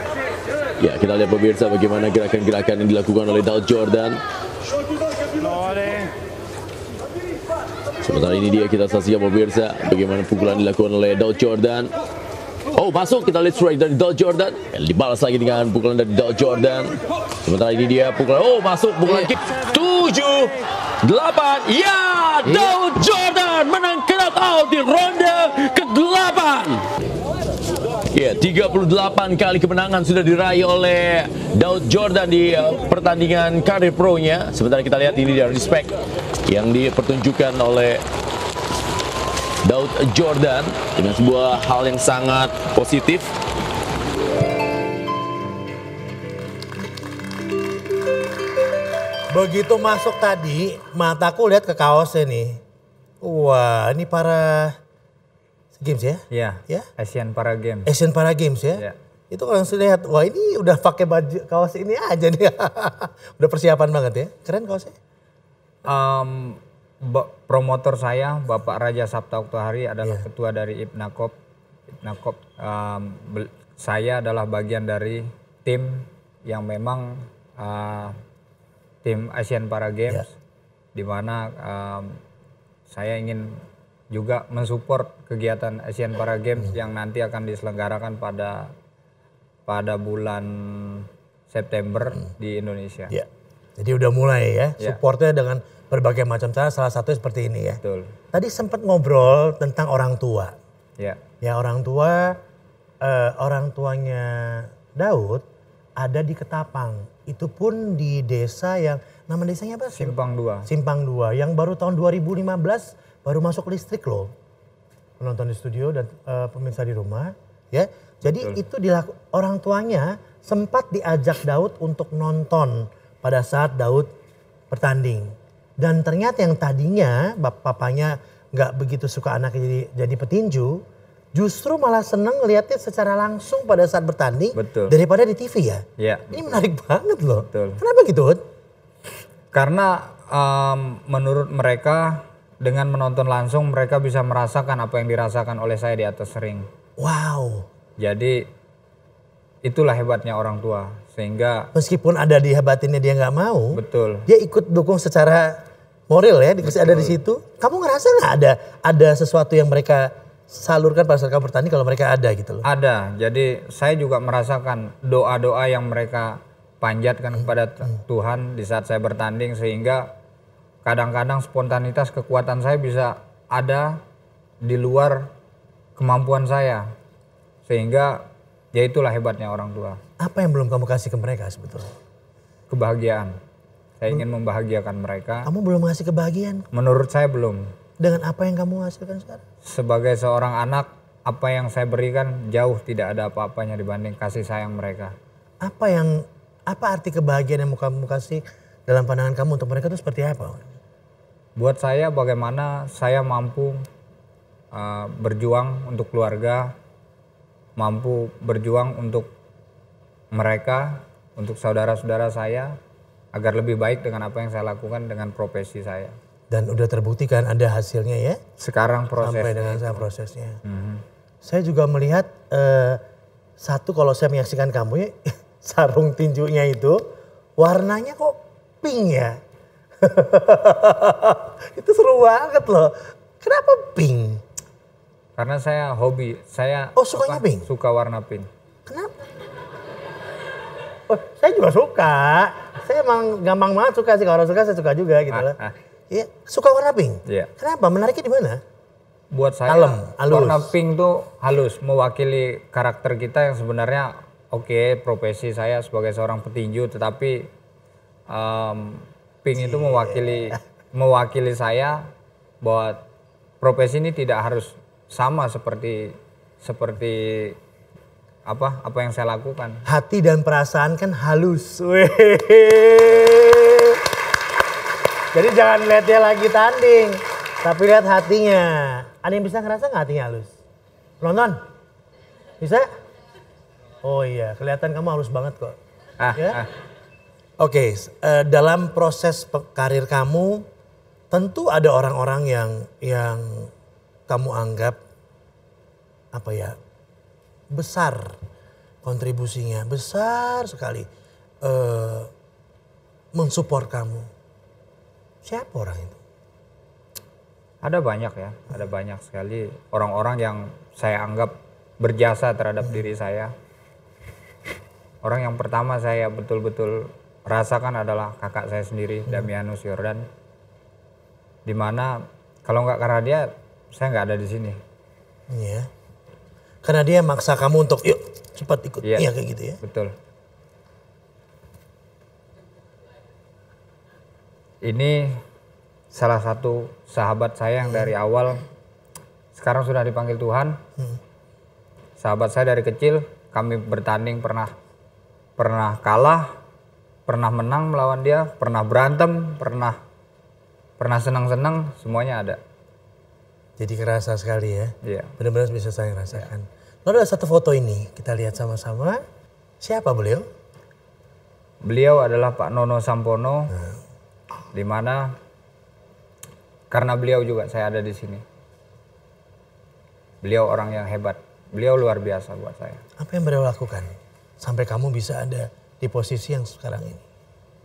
Ya, kita lihat pemirsa bagaimana gerakan-gerakan yang dilakukan oleh Dal Jordan. Sementara ini dia kita saksikan pemirsa bagaimana pukulan dilakukan oleh Dal Jordan. Oh masuk kita lihat strike dari Dal Jordan. Dibalas lagi dengan pukulan dari Dal Jordan. Sementara ini dia pukulan. Oh masuk pukulan kick. Tujuh, delapan. Ya, Dal Jordan menang knockout out di ronde ke-8. Ya, 38 kali kemenangan sudah diraih oleh Daud Jordan di uh, pertandingan karir pro-nya. Sementara kita lihat ini dia respect yang dipertunjukkan oleh Daud Jordan dengan sebuah hal yang sangat positif. Begitu masuk tadi, mataku lihat ke kaosnya nih. Wah, ini para Games ya? Iya. Ya? Asian Para Games. Asian Para Games ya? Iya. Itu kalau langsung lihat, wah ini udah pakai baju kaos ini aja nih. udah persiapan banget ya. Keren kaosnya. Um, promotor saya Bapak Raja Sabta Oktohari adalah Iya. ketua dari Ipnakop. Ipnakop um, saya adalah bagian dari tim yang memang uh, tim Asian Para Games di mana um, saya ingin juga mensupport kegiatan Asian Para Games yang nanti akan diselenggarakan pada pada bulan September di Indonesia. Ya. Jadi udah mulai ya, Iya. supportnya dengan berbagai macam cara, salah satu seperti ini ya. Betul. Tadi sempat ngobrol tentang orang tua. Ya. Ya orang tua, eh, orang tuanya Daud ada di Ketapang. Itu pun di desa yang, nama desanya apa? Simpang 2. Simpang 2 yang baru tahun 2015 baru masuk listrik loh. Penonton di studio dan eh, pemirsa di rumah ya. Jadi itu dilaku, orang tuanya sempat diajak Daud untuk nonton pada saat Daud bertanding. Dan ternyata yang tadinya bap papanya nggak begitu suka anaknya jadi jadi petinju, justru malah seneng lihatnya secara langsung pada saat bertanding Betul. daripada di TV ya. Ya. Ini menarik banget loh. Betul. Kenapa gitu? Ud? Karena em, menurut mereka dengan menonton langsung mereka bisa merasakan apa yang dirasakan oleh saya di atas ring. Wow. Jadi itulah hebatnya orang tua sehingga meskipun ada dihebatinnya dia nggak mau, betul dia ikut dukung secara moral ya, dikasih ada di situ. Kamu ngerasa nggak ada ada sesuatu yang mereka salurkan pada saat kamu bertanding kalau mereka ada gitu loh? ada. Jadi saya juga merasakan doa-doa yang mereka panjatkan kepada t- Tuhan di saat saya bertanding sehingga kadang-kadang spontanitas kekuatan saya bisa ada di luar kemampuan saya. Sehingga ya itulah hebatnya orang tua. Apa yang belum kamu kasih ke mereka sebetulnya? Kebahagiaan. Saya ingin membahagiakan mereka. Kamu belum ngasih kebahagiaan Menurut saya belum. dengan apa yang kamu hasilkan sekarang? Sebagai seorang anak, apa yang saya berikan jauh tidak ada apa-apanya dibanding kasih sayang mereka. Apa yang apa arti kebahagiaan yang kamu kasih dalam pandangan kamu untuk mereka itu seperti apa? Buat saya bagaimana saya mampu uh, berjuang untuk keluarga, mampu berjuang untuk mereka, untuk saudara-saudara saya agar lebih baik dengan apa yang saya lakukan dengan profesi saya. Dan udah terbuktikan ada hasilnya ya? Sekarang proses sampai dengan saya prosesnya. Mhm. Saya juga melihat eh, satu kalau saya menyaksikan kamu ya sarung tinjunya itu warnanya kok pink ya. itu seru banget loh. Kenapa pink? karena saya hobi, saya Oh, sukanya pink? suka warna pink. Kenapa? Oh, saya juga suka. Saya emang gampang banget suka sih. Kalau orang suka saya suka juga gitu loh. ah. Iya, suka warna pink. Iya. Kenapa? Menariknya di mana? buat saya Kalem, halus. warna pink tuh halus mewakili karakter kita yang sebenarnya oke profesi saya sebagai seorang petinju tetapi em, pink itu mewakili mewakili saya bahwa profesi ini tidak harus sama seperti seperti apa apa yang saya lakukan hati dan perasaan kan halus. Jadi jangan lihat dia lagi tanding, tapi lihat hatinya. Ada yang bisa ngerasa nggak hatinya halus? Nonton? Bisa? Oh iya, kelihatan kamu halus banget kok. ah, Ya? ah. Oke, s- eh, dalam proses karir kamu, tentu ada orang-orang yang yang kamu anggap apa ya besar kontribusinya besar sekali eh, mensupport kamu. Siapa orang itu? Ada banyak ya, ada banyak sekali orang-orang yang saya anggap berjasa terhadap diri saya. Orang yang pertama saya betul-betul rasakan adalah kakak saya sendiri, Damianus Yordan. Di mana kalau nggak karena dia, saya nggak ada di sini. Iya. Karena dia maksa kamu untuk yuk cepat ikut. Iya. Iya kayak gitu ya. Betul. Ini salah satu sahabat saya yang dari awal sekarang sudah dipanggil Tuhan. Sahabat saya dari kecil kami bertanding pernah pernah kalah, pernah menang melawan dia, pernah berantem, pernah pernah senang-senang, semuanya ada. Jadi kerasa sekali ya. Iya. Benar-benar bisa saya rasakan. Lalu ada satu foto ini kita lihat sama-sama. Siapa beliau? Beliau adalah Pak Nono Sampono, di mana karena beliau juga saya ada di sini. Beliau orang yang hebat, beliau luar biasa buat saya. Apa yang beliau lakukan sampai kamu bisa ada di posisi yang sekarang ini?